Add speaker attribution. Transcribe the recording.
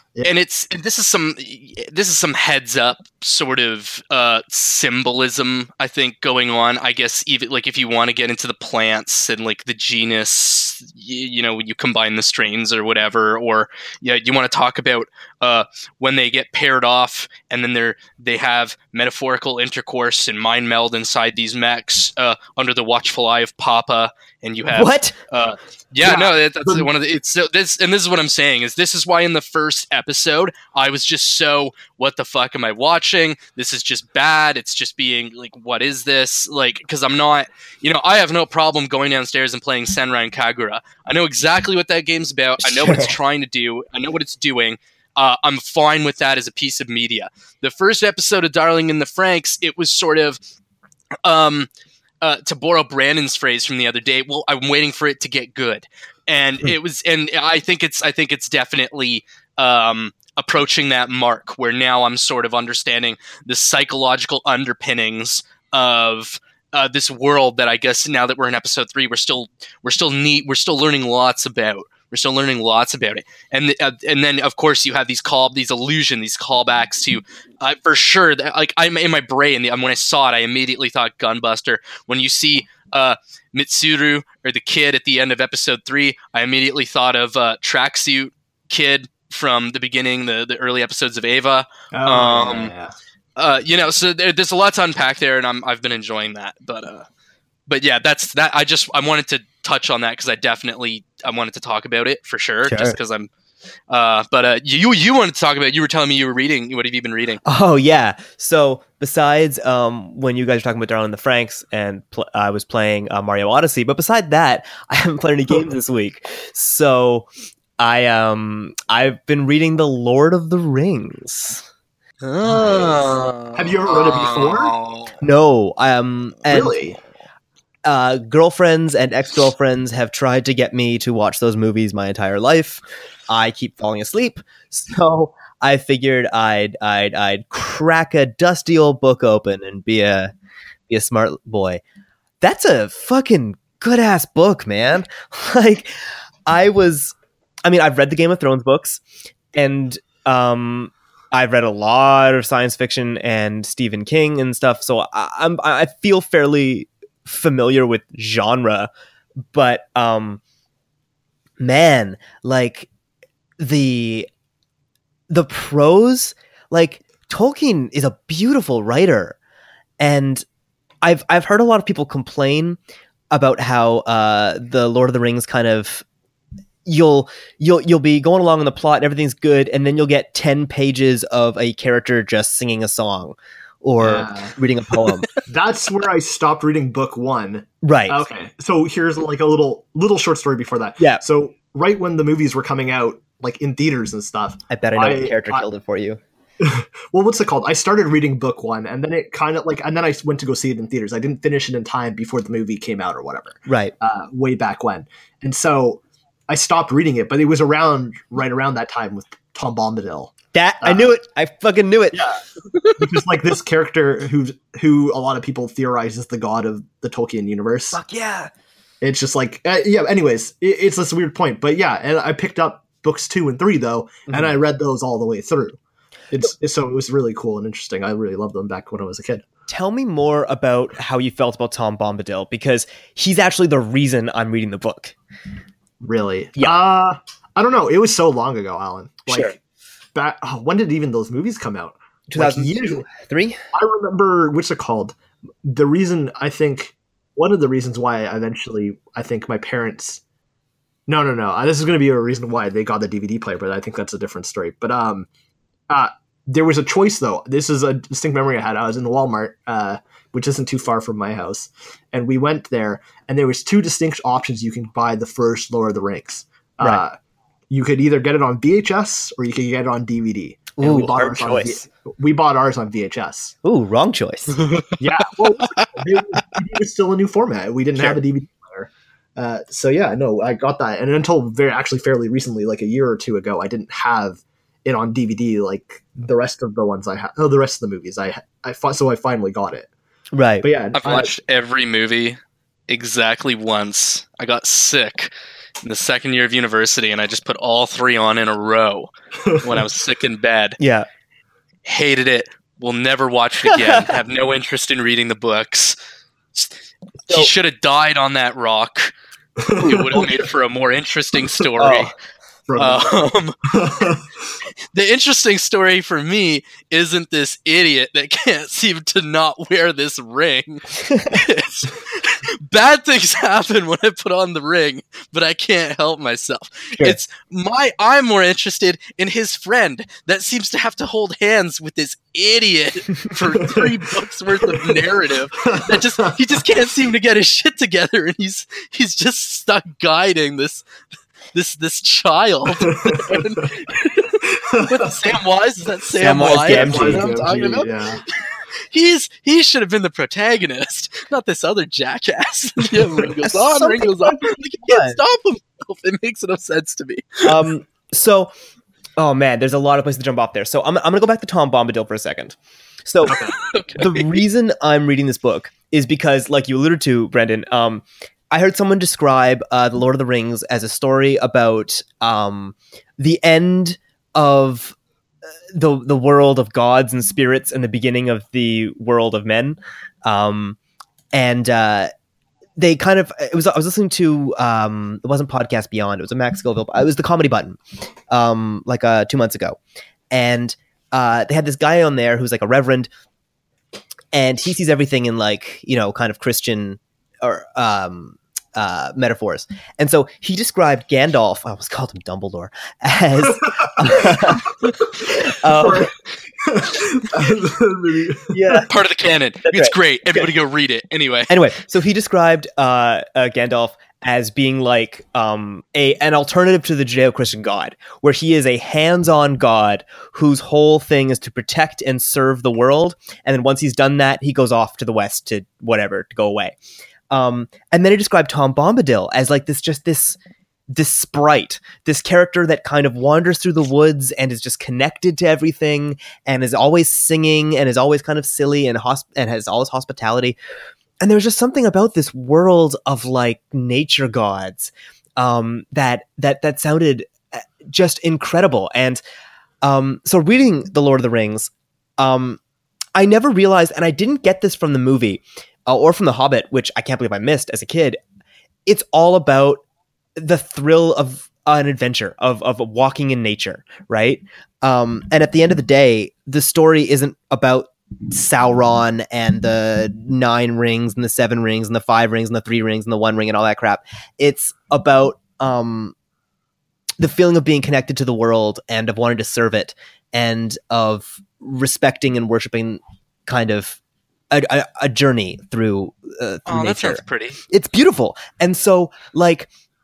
Speaker 1: And it's and this is some this is some heads up sort of uh symbolism i think going on. I guess even like if you want to get into the plants and like the genus you, you know when you combine the strains or whatever or yeah you want to talk about uh when they get paired off and then they're they have metaphorical intercourse and mind meld inside these mechs uh under the watchful eye of papa and you have
Speaker 2: what?
Speaker 1: uh, yeah,
Speaker 3: Yeah.
Speaker 1: no, that, that's one of the. It's so this, and this is what I'm saying is this is why in the first episode I was just so what the fuck am I watching? This is just bad. It's just being like, what is this? Like, because I'm not, you know, I have no problem going downstairs and playing Senran and Kagura. I know exactly what that game's about. I know what it's trying to do. I know what it's doing. Uh, I'm fine with that as a piece of media. The first episode of Darling in the Franxx, it was sort of, um, uh, to borrow Brandon's phrase from the other day, well, I'm waiting for it to get good, and
Speaker 3: Hmm.
Speaker 1: it was, and I think it's, I think it's definitely um, approaching that mark where now I'm sort of understanding the psychological underpinnings of uh, this world that I guess now that we're in episode three, we're still, we're still neat, we're still learning lots about. We're still learning lots about it, and uh, and then of course you have these call these illusion these callbacks to uh, for sure that like I'm in my brain the, when I saw it I immediately thought Gunbuster. When you see uh, Mitsuru or the kid at the end of episode three I immediately thought of uh, tracksuit kid from the beginning the the early episodes of Eva.
Speaker 3: Oh,
Speaker 1: Um,
Speaker 3: yeah, yeah.
Speaker 1: uh, you know so there, there's a lot to unpack there and I'm I've been enjoying that but uh but yeah that's that I just I wanted to touch on that because I definitely I wanted to talk about it for sure,
Speaker 2: Sure.
Speaker 1: just because I'm uh but uh you you wanted to talk about it. you were telling me you were reading what have you been reading
Speaker 2: Oh yeah. So besides um, when you guys were talking about Darling in the Franxx and pl- I was playing uh, Mario Odyssey, but beside that, I haven't played any games this week. So I um I've been reading The Lord of the Rings.
Speaker 1: oh
Speaker 3: Have you ever read it before?
Speaker 2: No, um, and
Speaker 3: really?
Speaker 2: Uh, girlfriends and ex girlfriends have tried to get me to watch those movies my entire life. I keep falling asleep, so I figured I'd I'd I'd crack a dusty old book open and be a be a smart boy. That's a fucking good ass book, man. Like I was, I mean, I've read the Game of Thrones books, and um, I've read a lot of science fiction and Stephen King and stuff. So I, I'm I feel fairly familiar with genre, but um, man, like the the prose, like Tolkien is a beautiful writer, and I've I've heard a lot of people complain about how uh, the Lord of the Rings kind of you'll you'll you'll be going along in the plot everything's good and then you'll get 10 pages of a character just singing a song or
Speaker 3: Yeah.
Speaker 2: reading a poem
Speaker 3: That's where I stopped reading book one.
Speaker 2: right
Speaker 3: Okay, so here's like a little little short story before that.
Speaker 2: Yeah.
Speaker 3: So right when the movies were coming out, like in theaters and stuff.
Speaker 2: i bet i know
Speaker 3: I-
Speaker 2: what character
Speaker 3: I-
Speaker 2: killed it for you
Speaker 3: Well, what's it called? I started reading book one, and then it kind of like, and then I went to go see it in theaters. I didn't finish it in time before the movie came out or whatever.
Speaker 2: right
Speaker 3: uh, way back when. And so I stopped reading it, but it was around right around that time with Tom Bombadil,
Speaker 2: that i
Speaker 3: Uh,
Speaker 2: knew it i fucking knew it
Speaker 3: Yeah. which is like this character who who a lot of people theorize is the god of the Tolkien universe.
Speaker 2: fuck yeah
Speaker 3: It's just like uh, yeah. Anyways, it, it's this weird point, but yeah. And I picked up books two and three though, and I read those all the way through. It's, it's so it was really cool and interesting. I really loved them back when I was a kid.
Speaker 2: tell me more about how you felt about tom bombadil because he's actually the reason i'm reading the book
Speaker 3: Really,
Speaker 2: Yeah.
Speaker 3: Uh, I don't know. It was so long ago, Alan. Like,
Speaker 2: Sure.
Speaker 3: Back oh, when did even those movies come out? Like, years-
Speaker 2: 2003
Speaker 3: I remember what's it called. The reason I think one of the reasons why I eventually I think my parents. No, no, no. uh, This is going to be a reason why they got the DVD player, but I think that's a different story. But um, uh, there was a choice though. This is a distinct memory I had. I was in the Walmart, uh, which isn't too far from my house, and we went there, and there was two distinct options you can buy the first Lord of the Rings. Uh,
Speaker 2: Right.
Speaker 3: You could either get it on VHS or you could get it on DVD. And we
Speaker 2: Ooh,
Speaker 3: bought
Speaker 2: hard
Speaker 3: ours on
Speaker 2: choice.
Speaker 3: V- we bought ours on VHS.
Speaker 2: Ooh, wrong choice.
Speaker 3: Yeah, well, it, it was still a new format. We didn't
Speaker 2: Sure.
Speaker 3: have a DVD player, uh, so yeah, no, I got that, and until very actually fairly recently, like a year or two ago, I didn't have it on DVD like the rest of the ones I had. Oh, the rest of the movies I I fi- so I finally got it.
Speaker 2: right.
Speaker 3: But yeah,
Speaker 1: I've
Speaker 3: I-
Speaker 1: watched every movie exactly once. I got sick in the second year of university, and I just put all three on in a row when I was sick in bed.
Speaker 2: Yeah.
Speaker 1: Hated it. Will never watch it again. Have no interest in reading the books.
Speaker 2: So-
Speaker 1: He should have died on that rock. It would have made for a more interesting oh. story.
Speaker 2: Oh.
Speaker 1: Um, the interesting story for me isn't this idiot that can't seem to not wear this ring. Bad things happen when I put on the ring, but I can't help myself.
Speaker 2: Sure.
Speaker 1: It's my I'm more interested in his friend that seems to have to hold hands with this idiot for three books worth of narrative. That just he just can't seem to get his shit together and he's he's just stuck guiding this this this child. With Samwise, is that Sam,
Speaker 2: Samwise Wise? Gamgee.
Speaker 1: What I'm talking about?
Speaker 3: yeah.
Speaker 1: he's he should have been the protagonist, not this other jackass. yeah, ring goes on, ring goes on. Like, he can't stop himself. It makes no sense to me.
Speaker 2: um, so, oh man, there's a lot of places to jump off there. So I'm, I'm gonna go back to Tom Bombadil for a second. So
Speaker 1: Okay.
Speaker 2: the reason I'm reading this book is because, like you alluded to, Brendan, um, I heard someone describe uh, the Lord of the Rings as a story about um, the end of uh, the the world of gods and spirits and the beginning of the world of men. Um, and uh, they kind of it was I was listening to um, it wasn't podcast Beyond, it was a Max Scoville, it was the Comedy Button, um, like uh, two months ago, and uh, they had this guy on there who's like a reverend, and he sees everything in like you know kind of Christian or um, uh, metaphors, and so he described Gandalf. I almost called him Dumbledore as. um, yeah.
Speaker 1: Part of the canon. it's
Speaker 2: right.
Speaker 1: great. Everybody go read it. Anyway.
Speaker 2: Anyway, so he described uh, uh, Gandalf as being like um, a an alternative to the Judeo-Christian God, where he is a hands-on God whose whole thing is to protect and serve the world, and then once he's done that, he goes off to the west to whatever to go away. Um, and then he described Tom Bombadil as like this, just this this sprite, this character that kind of wanders through the woods and is just connected to everything and is always singing and is always kind of silly and hosp- and has all this hospitality. And there's just something about this world of like nature gods um, that that that sounded uh, just incredible. And um, so reading the Lord of the Rings, um, I never realized, and I didn't get this from the movie uh, or from The Hobbit, which I can't believe I missed as a kid. It's all about the thrill of an adventure of of walking in nature, right? Um, and at the end of the day, the story isn't about Sauron and the nine rings and the seven rings and the five rings and the three rings and the one ring and all that crap. It's about um, the feeling of being connected to the world and of wanting to serve it and of respecting and worshiping kind of a, a, journey through, uh, through
Speaker 1: Oh, that
Speaker 2: nature
Speaker 1: sounds pretty.
Speaker 2: it's beautiful. And so like